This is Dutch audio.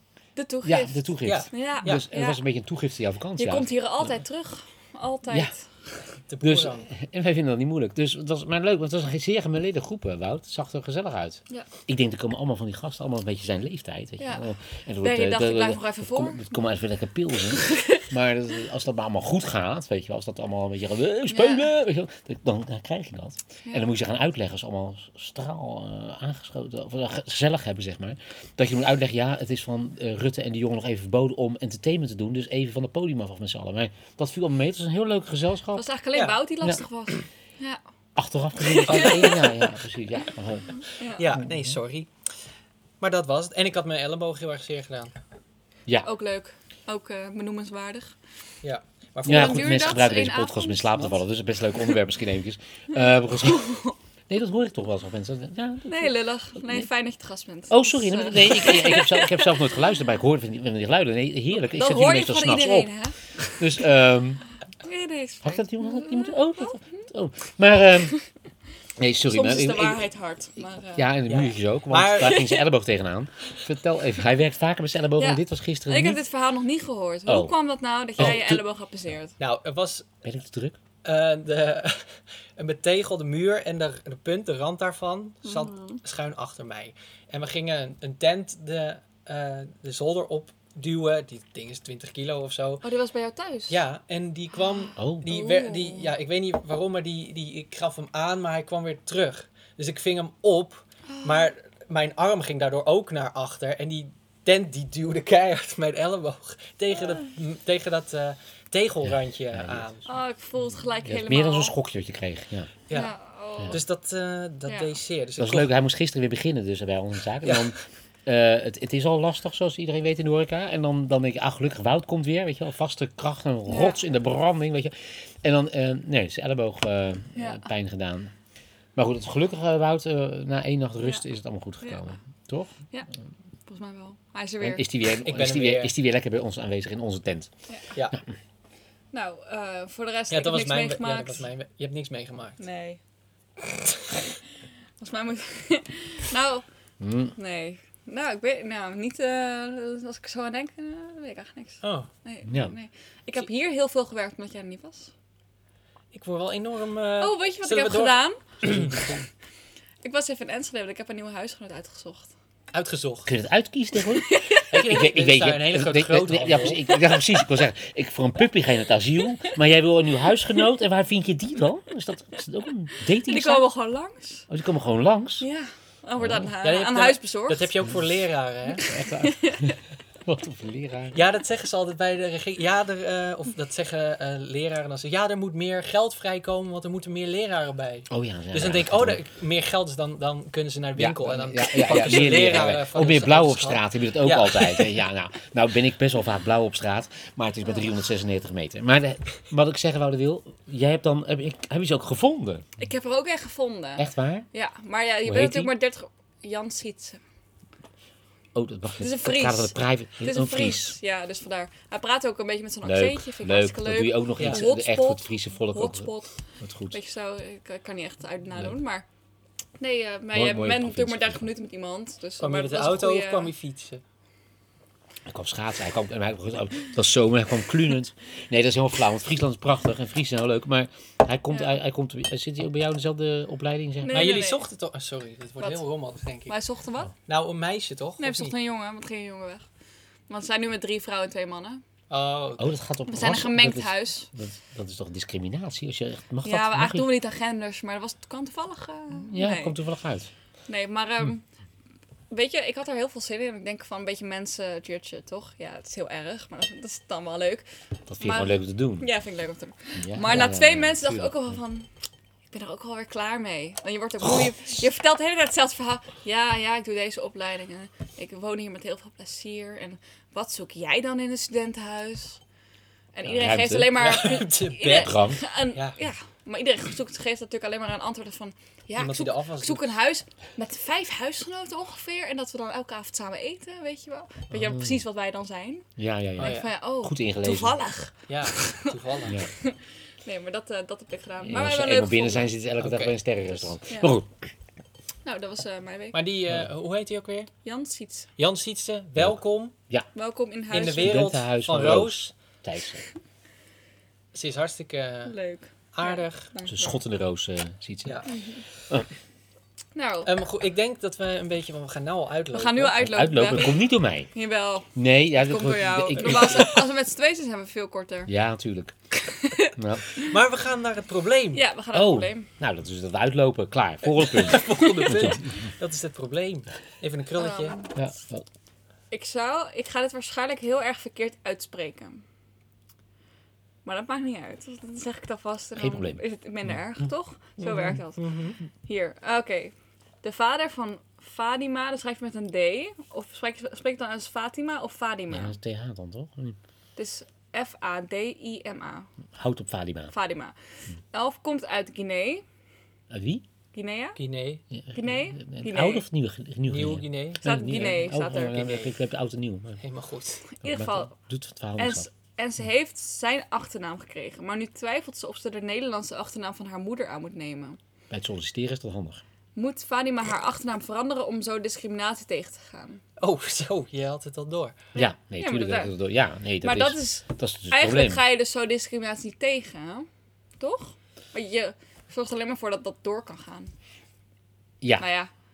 De Ja, toegift. de toegift. Ja. Ja. Ja. Dus het Ja. was een beetje een toegift voor jouw vakantie. Je komt hier altijd terug. Altijd. Dus, en wij vinden dat niet moeilijk. Dus het was maar leuk, want het was een zeer gemêleerde groep, Wout. Het zag er gezellig uit. Ja. Ik denk, er komen allemaal van die gasten, allemaal een beetje zijn leeftijd. Weet je. Ja. En dat Berry eh, dacht, de- ik blijf nog even het voor. kom- Het komt maar even lekker pilsen. Maar als dat maar allemaal goed gaat, weet je wel, als dat allemaal een beetje eh, spelen, weet je wel, dan, dan krijg je dat. Ja. En dan moet je gaan uitleggen, als ze allemaal straal eh, aangeschoten, of eh, ge- gezellig hebben, zeg maar. Dat je moet uitleggen, ja, het is van Rutte en de jongen nog even verboden om entertainment te doen. Dus even van het podium af met z'n allen. Maar dat viel allemaal mee. Het was een heel leuk gezelschap. Het was eigenlijk alleen Ja. Bout die lastig was. Ja. Achteraf gezien. ja, ja, precies. Ja. Ja, nee, sorry. Maar dat was het. En ik had mijn elleboog heel erg zeer gedaan. ja. Ook leuk. Ook eh, benoemenswaardig. Ja. Maar voor Ja, goed, mensen gebruiken deze podcast om in avond? slaap te vallen. Dus een best leuk onderwerp misschien eventjes. Eh, we gaan- nee, dat hoor ik toch wel eens van mensen. Ja, dat- Nee, lullig. Nee, fijn dat je te gast bent. Oh, sorry. Dus, Nee, eh, nee, ik, ik, ik heb zelf, ik heb zelf nooit geluisterd, maar ik hoorde van die, van die geluiden. Nee, heerlijk. Ik dat zet hoor je meestal van s'nachts iedereen, op. hè? Dus, ehm Nee, nee, is had dat iemand? iemand oh, dat, oh. Maar, ehm nee, sorry. Soms maar, is de ik- waarheid hard. Maar, eh, ja, en de Ja. muurtjes ook, want Maar- daar ging zijn elleboog tegenaan. Vertel even, hij werkt vaker met zijn elleboog, Ja. maar dit was gisteren ik heb dit verhaal nog niet gehoord. Oh. Hoe kwam dat nou dat jij Oh, je te- elleboog had passeerd? Nou, er was Ben ik te druk? eh, de, een betegelde muur en de, de punt, de rand daarvan, zat schuin achter mij. En we gingen een, een tent de, eh, de zolder op duwen. Die ding is 20 kilo of zo. Oh, die was bij jou thuis? Ja, en die kwam Oh, Die, wer- die, ja, ik weet niet waarom, maar die, die, ik gaf hem aan, maar hij kwam weer terug. Dus ik ving hem op, maar mijn arm ging daardoor ook naar achter. En die tent die duwde keihard mijn elleboog tegen, de, m- tegen dat eh, tegelrandje Ja, ja, aan. Oh, ik voel het gelijk helemaal. meer dan zo'n schokje wat je kreeg. Ja. Ja. Ja, oh. Dus dat, eh, dat Ja. deed zeer. Dus Dat is leuk, hij moest gisteren weer beginnen dus bij onze zaak. En Ja. dan, eh, het, het is al lastig, zoals iedereen weet in de horeca. En dan, dan denk je, ah gelukkig, Wout komt weer, weet je wel. Vaste kracht, een Ja. rots in de branding, weet je. En dan, eh, nee, zijn elleboog eh, Ja. eh, pijn gedaan. Maar goed, het gelukkig, eh, Wout, eh, na één nacht rust is het allemaal goed gekomen. Toch? Volgens mij wel. Hij is er En weer. is die weer, ben is, die weer, weer. is die weer lekker bij ons aanwezig in onze tent? Ja, Nou, eh, voor de rest ja, heb dat ik was niks mijn, ja, meegemaakt. dat was mijn. Je hebt niks meegemaakt. Nee. Volgens mij moet... nou, Hm. nee. Nou, ik weet... Nou, niet... eh, als ik zo aan denk, eh, weet ik eigenlijk niks. Oh, Nee, Ja. nee. Ik heb hier heel veel gewerkt omdat jij er niet was. Ik word wel enorm... eh, oh, weet je wat ik heb door- gedaan? ik was even in Enschede, want ik heb een nieuwe huisgenoot uitgezocht. Uitgezocht. Kun je het uitkiezen tegenwoordig? Je, Ik weet, ik weet je- een hele ik grote weet- grote ja, precies, ik, ja, precies. Ik wil zeggen, ik, voor een puppy ga je naar het asiel, maar jij wil een nieuw huisgenoot. En waar vind je die dan? Is dat, is dat ook een dating En die komen gewoon langs. Oh, die komen gewoon langs. Ja. Dan wordt aan, Ja, aan huis bezorgd. Dat heb je ook voor leraren, hè? Wat een leraar. Ja, dat zeggen ze altijd bij de regering. Ja, er, eh, of dat zeggen eh, leraren dan ze. Ja, er moet meer geld vrijkomen, want er moeten meer leraren bij. Oh ja. Dus dan denk ik, oh, er- meer geld is dan, dan kunnen ze naar de winkel. Ja, en dan ja, ja, ja, pakken ze meer leraren leraren. van Ook de meer blauw op straat. heb je dat ook Ja. altijd. hè. Ja, nou, nou ben ik best wel vaak blauw op straat, maar het is maar 396 meter. Maar de- wat ik zeggen wou, wil, jij hebt dan, heb, ik, heb je ze ook gevonden? Ik heb er ook echt gevonden. Echt waar? Ja, maar ja, je Hoe bent natuurlijk maar 30... Jan Sietse. Oh, dat Het is een dat gaat Fries. private. Het is een Fries. Ja, dus vandaar. Hij praat ook een beetje met zo'n accentje. Vind ik leuk. hartstikke Dat leuk. doe je ook nog Ja. iets Hotspot. echt voor het Friese volk. Hotspot. wat goed. Beetje zo, ik kan niet echt uit nadoen, maar... Nee, eh maar Mooi- je bent natuurlijk maar provincie. 30 minuten met iemand. Dus, Kwam je met de dat auto goeie- of kwam je fietsen? Hij kwam schaatsen, hij kwam, en hij, het was zomer, hij kwam klunend. Nee, dat is helemaal flauw, want Friesland is prachtig en Fries zijn heel leuk. Maar hij, komt, Ja. hij, hij komt, zit hij ook bij jou in dezelfde opleiding? Zeg? Nee, maar jullie nee. zochten toch... oh, sorry, dit wordt Wat? heel rommelig, denk ik. Maar hij zocht er wat? Nou, een meisje toch? Nee, we zochten niet? een jongen, want geen jongen weg. Want we zijn nu met drie vrouwen en twee mannen. Oh, Oh, dat gaat op We zijn een gemengd dat is, huis. Dat, dat is toch discriminatie? Als je echt, mag Ja, dat? we mag eigenlijk je- doen we niet aan genders, maar dat was, kwam toevallig... eh, Ja, nee. komt toevallig uit. Nee, maar ehm, weet je, ik had er heel veel zin in. Ik denk van een beetje mensen judgen, toch? Ja, het is heel erg, maar dat, dat is dan wel leuk. Dat vind je Maar- gewoon leuk om te doen. Ja, vind ik leuk om te doen. Ja, Maar ja, na twee mensen dacht ik ook al van... Ik ben er ook alweer klaar mee. Want je wordt ook moe. Je, je vertelt de hele tijd hetzelfde verhaal. Ja, ja, ik doe deze opleidingen. Ik woon hier met heel veel plezier. En wat zoek jij dan in een studentenhuis? En iedereen ruimte. geeft alleen maar... Ruimte, iedereen- ja. maar iedereen zoekt, geeft natuurlijk alleen maar een antwoord van... Ja, ik die zoek, de afwas ik zoek doet. een huis met vijf huisgenoten ongeveer. En dat we dan elke avond samen eten, weet je wel. Weet je wel precies wat wij dan zijn? Ja, ja, ja. Oh, ja. van, ja, oh, Goed ingelezen. toevallig. Ja, toevallig. Ja. Nee, maar dat, eh, dat heb ik gedaan. Ja, maar we als hebben eenmaal binnen zijn, zitten ze elke dag Oké. bij een sterrenrestaurant. Ja. Maar goed, Nou, dat was eh, mijn week. Maar die, eh, hoe heet die ook weer? Jan Siets, Jan Sietse, welkom welkom in huis. in de wereld van van Roos. Thijs. Ze is hartstikke Leuk. Aardig. Dank Zo'n je. schottende roos eh, ziet ze. Ja. Nou, Ehm, goed, ik denk dat we een beetje, want we gaan nu al we uitlopen. gaan nu al uitlopen. Uitlopen, Ja. dat komt niet door mij. Jawel, Nee, ja, dat dat komt door jou. ik- als, als we met z'n tweeën zijn, zijn we veel korter. Ja, natuurlijk. nou, Maar we gaan naar het probleem. Ja, we gaan naar het oh, probleem. nou, dat is dat we uitlopen. Klaar, volgende punt. Volgende punt. Dat is het probleem. Even een krulletje. Ehm, Ja. ik zou, ik ga dit waarschijnlijk heel erg verkeerd uitspreken. Maar dat maakt niet uit. Dan zeg ik het alvast. En Geen dan probleem. is het minder erg, toch? Zo Mhm. werkt dat. Mhm. Hier, oké. De vader van Fadima, dat schrijf je met een D. Of spreek je spreek je dan als Fatima of Fadima? Ja, dat is TH dan, toch? Het is F-A-D-I-M-A. Houd op Fadima. Fadima. Elf komt uit Guinea. Uit wie? Guinea? Guinea. Guinea? Guinea. oude of nieuwe? Nieuw Nieuw Guinea? Guinea. Staat Nee, Guinea, oh, staat er. oh, ja, Guinea. Ik heb oud en nieuw. maar- Helemaal goed. In ieder geval. Doet het verhaal En. En ze heeft zijn achternaam gekregen. Maar nu twijfelt ze of ze de Nederlandse achternaam van haar moeder aan moet nemen. Bij het solliciteren is dat handig. Moet Fadima haar achternaam veranderen om zo discriminatie tegen te gaan? Oh, zo. Je had het al door. Ja, nee, Ja, maar tuurlijk. dat- dat- dat- ja, nee, dat maar is, dat is dat is dus het Eigenlijk probleem. ga je dus zo discriminatie niet tegen, hè? toch? Want je zorgt alleen maar voor dat dat door kan gaan. Ja. Nou ja,